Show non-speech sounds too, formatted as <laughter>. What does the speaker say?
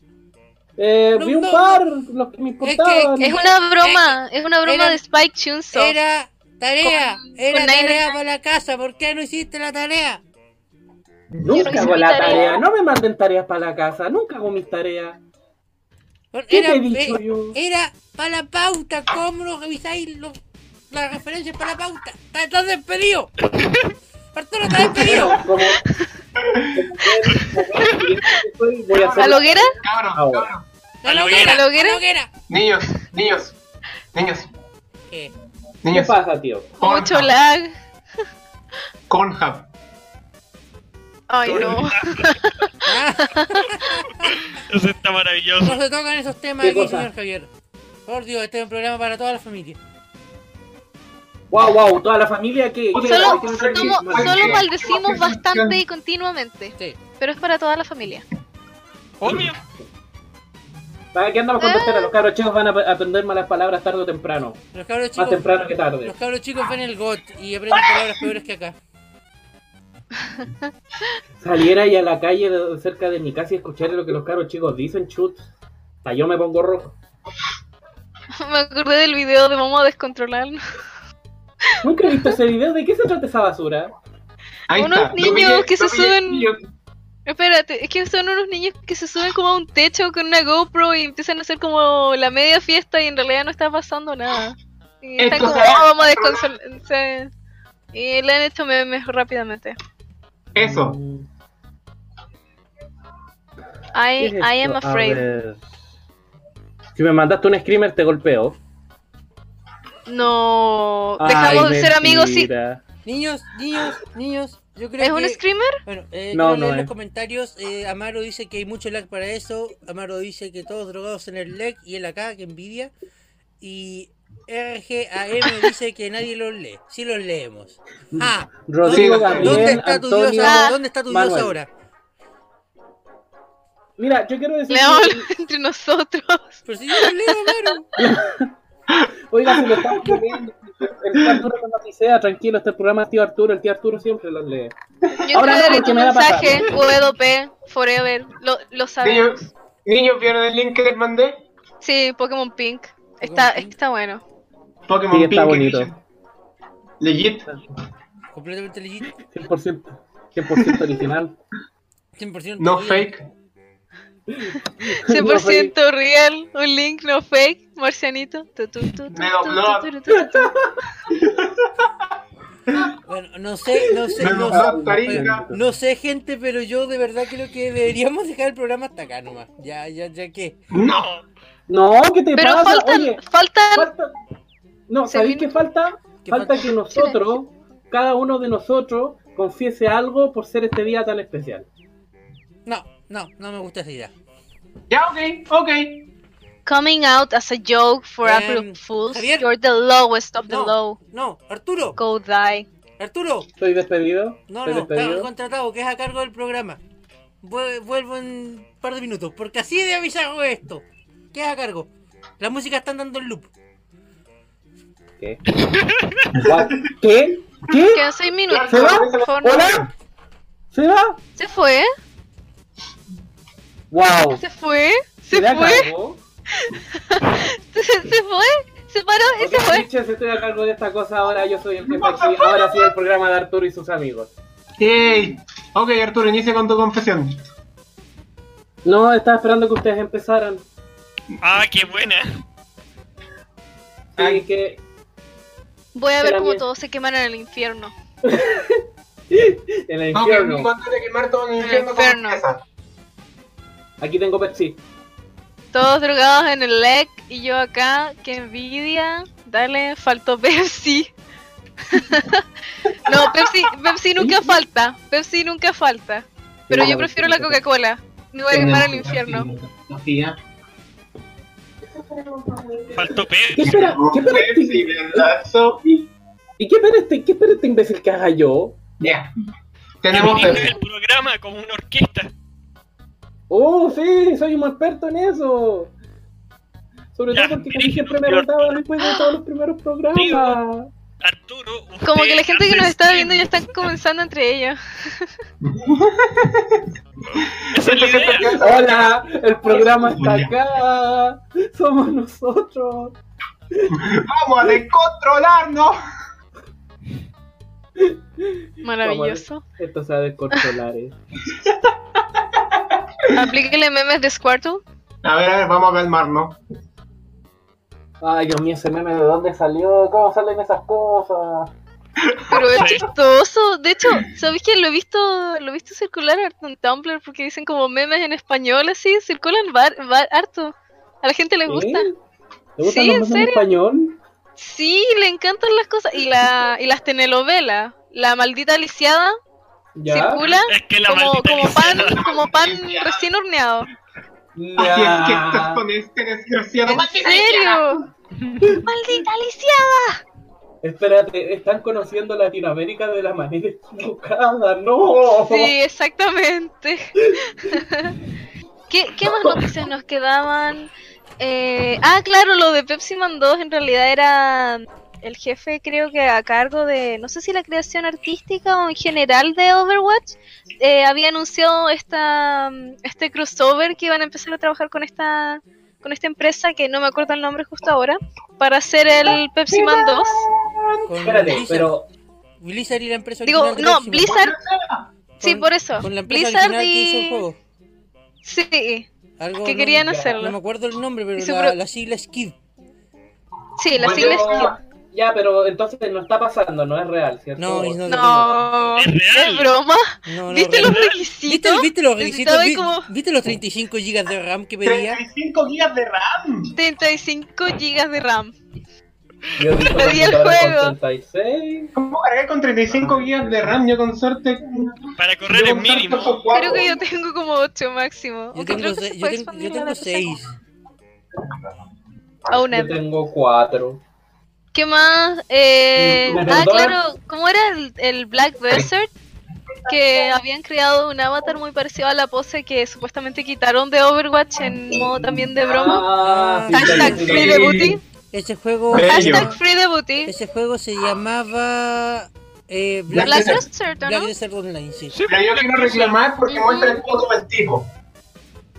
Eh, vi No, un no, par, los que me importaban. que- Es una broma, es una broma Era- de Spike Chunsoft. Era tarea, Con- era con Nine tarea Nine. para la casa. ¿Por qué no hiciste la tarea? Nunca hice hago mi la tarea. tarea. no me manden tareas para la casa, nunca hago mis tareas. ¿Qué Era, te he dicho eh, yo? era para la pauta. ¿Cómo no revisáis lo- las referencias para la pauta? ¡Estás- ¡Estás despedido! Arturo, estás despedido. Como- Soy- voy a hacer- ¿A lo que era? Cabros, Ahora. cabros. ¡A <laughs> la ¿A la hoguera! hoguera? ¡A la hoguera! Niños, niños, niños, ¿Qué? <laughs> ¿Qué niños. pasa, tío? Mucho Pornhub, lag. Pornhub. Ay, no. Ah, Eso está maravilloso. no se tocan esos temas ¿Qué aquí, cosa? señor Javier. Por Dios, este es un programa para toda la familia. Wow, wow, toda la familia que. que- Solo, que- que- somos- que- solo que- maldecimos bastante y continuamente, Sí. pero es para toda la familia. Obvio. ¿Para qué andamos con tonteras? Los cabros chicos van a ap- aprender malas palabras tarde o temprano. Los cabros Más chicos, temprano que tarde. los cabros chicos ven el GOT y aprenden palabras peores que acá. Saliera y a la calle de- cerca de mi casa y escuchar lo que los cabros chicos dicen, chut. Hasta yo me pongo rojo. <laughs> Me acordé del video de Momo descontrolando. Nunca he visto ese video. ¿De qué se trata esa basura? Ahí Unos está. niños que se suben- niños. <laughs> Espérate, es que son unos niños que se suben como a un techo con una GoPro y empiezan a hacer como la media fiesta y en realidad no está pasando nada. Y están Esto como, será- "Oh, vamos a desconsolar. Y le han hecho memes rápidamente. Eso. Mm, ¿qué I, es Eh, I am esto? A afraid. ver. Si me mandaste un screamer, te golpeo. No, Ay, dejamos de ser amigos y... mentira. Niños, niños, niños, yo creo ¿Es que... un screamer? Bueno, eh, No, quiero no leer los es. comentarios. Eh, Amaro dice que hay mucho lag para eso. Amaro dice que todos drogados en el lag y él acá, que envidia. Y RGAM <laughs> dice que nadie los lee. Sí los leemos. Ah, Rodrigo ¿Dónde- Gabriel, ¿dónde está tu dios Antonio- Ah. ahora? ¿Dónde está tu dios Manuel. ahora? Mira, yo quiero decir. León <laughs> entre nosotros. <laughs> Pero si yo los leo, Amaro. Oiga, si lo estamos leyendo, el tío Arturo no noticea, tranquilo, este programa es tío Arturo, el tío Arturo siempre lo lee. Yo Ahora no, te daré porque tu me va a pasar. mensaje, WP, Forever, lo, lo sabemos. niños. Niños, ¿vieron el link que les mandé? Sí, Pokémon Pink. Está, Pink. está bueno. Pokémon Sí, está Pink bonito. Edition. Legit. Completamente legit. 100%, 100% original. <laughs> 100% No real. fake. 100% real, un link no fake, marcianito. Tu, tu, tu, tu, Me tu, dobló. tu, tu, tu, tu. Bueno, no sé, no sé, Me no dobló sé. Tarija. No sé, gente, pero yo de verdad creo que deberíamos <laughs> dejar el programa hasta acá nomás. Ya, ya, ya que. No. No, <laughs> ¿qué te Pero pasa? faltan, Oye, faltan. falta. No, Se ¿sabéis vino- qué falta? ¿Qué Falta que nosotros, cada uno de nosotros, confiese algo por ser este día tan especial. No, no, no me gusta esa idea. Ya, ok, ok. Coming out as a joke for Em, April Fools. Javier. You're the lowest of the No. low. No, Arturo, Go die. Arturo, ¿Estoy despedido? no, ¿Estoy no, está despedido? contratado, que es a cargo del programa. Vu- Vuelvo en un par de minutos, porque así de avisado es esto. Que es a cargo. La música está andando en loop. ¿Qué? What? ¿Qué? ¿Qué? Quedan 6 minutos. ¿Se va? Por favor, no. ¿Hola? ¿Se va? ¿Se fue? ¡Wow! ¿Se fue? ¿Se ¿Se fue? <laughs> acabó? ¿Se, se fue? ¿Se paró? ¿Y Ok, se fue? Bichos, estoy a cargo de esta cosa ahora, yo soy el jefe aquí, ahora sí el programa de Arturo y sus amigos. Yay. Ok, Arturo, inicia con tu confesión. No, estaba esperando que ustedes empezaran. Ah, qué buena. Así que, Voy a ver Era cómo bien. todos se queman en el infierno. En el No, que el infierno. único antes de quemar todo en el El infierno con infierno. esa. Aquí tengo Pepsi. Todos drogados en el LEC y yo acá, qué envidia. Dale, faltó Pepsi. <laughs> no, Pepsi, Pepsi nunca falta. Pepsi nunca falta. Pero yo prefiero la Coca-Cola. Me voy a quemar al infierno. Sofía. Faltó ¿Qué Pepsi. <laughs> espera? ¿Qué espera Pepsi, este? ¿verdad, Sofi? ¿Y qué espera este, qué espera este imbécil que haga yo? Ya. Tenemos Viniste <laughs> Pepsi. del programa como una orquesta. Oh, sí, soy un experto en eso. Sobre Ya, todo porque como siempre me yo- mandaba después de todos los primeros programas. Arturo, usted Como que la gente que nos hace está stream. viendo ya están comenzando entre ellos. Esa es la idea. Hola, el programa está acá. Somos nosotros. Vamos a descontrolarnos. Maravilloso. Esto se va a descontrolar. eh. Aplíquele memes de Squirtle. A ver, a ver, vamos a calmarnos. Ay, Dios mío, ese meme de dónde salió, cómo salen esas cosas. Pero es Sí. chistoso. De hecho, ¿sabéis que lo he visto lo he visto circular harto en Tumblr? Porque dicen como memes en español así, circulan var- var- harto. A la gente le gusta. ¿Eh? ¿Te gustan los Sí, ¿en memes en serio? español? Sí, le encantan las cosas. Y, la, y las telenovelas. La maldita lisiada ¿Ya? circula Es que la como, maldita como Alicia. pan, como pan <laughs> recién horneado. Así es que estás Ya. con este desgraciado. ¿En serio? <laughs> ¡Maldita lisiada! Espérate, están conociendo Latinoamérica de la manera equivocada, no. Sí, exactamente. <laughs> ¿Qué, qué más noticias nos quedaban? Eh, ah, claro, lo de Pepsi Man 2 en realidad era mm, el jefe, creo que a cargo de, no sé si la creación artística o en general de Overwatch, eh, había anunciado esta, mm, este crossover que iban a empezar a trabajar con esta, con esta empresa, que no me acuerdo el nombre justo ahora, para hacer el Pepsi Man 2. Con Espérate, Blizzard. pero Blizzard y la empresa Digo, original de no, Pepsi Man. Blizzard. Sí, por eso. Con la empresa Blizzard original que hizo el y... juego. Sí, Algo que no- querían ya, hacerlo. No me acuerdo el nombre, pero Y su la, pro- la sigla es Kid. Sí, la Bueno, sigla es Kid. ya, pero entonces no está pasando, no es real, ¿cierto? No, y no, No, Es ¿es real. broma? no, no, ¿Viste re- los real. ¿Viste, requisitos? viste los requisitos? Necesitaba Vi- como- ¿Viste los 35 GB de RAM que pedía? 35 gigas de RAM. 35 GB de RAM. Yo he <laughs> visto Perdí el computadores con juego. 36. ¿Cómo cargar con 35 gigas de RAM? Yo con suerte. Para correr en mínimo. Creo que yo tengo como 8 máximo. Yo Aunque tengo, creo que se- yo se fue tengo, yo expandiendo la tengo 6. cosa. A una. Yo tengo 4. ¿Qué más? Eh, ¿Me ah, perdonas? claro, ¿cómo era el, el Black Desert? Que habían creado un avatar muy parecido a la pose que supuestamente quitaron de Overwatch en modo también de broma. Ah, sí, sí, Hashtag sí, Free sí. the Booty. Ese juego, Bello. Hashtag Free the Booty. ese juego se llamaba eh, Black, Black Desert, Desert, ¿o Black ¿no? Desert Online, sí. Sí, Pero yo quiero reclamar porque Ujú. muestra el foto del tipo.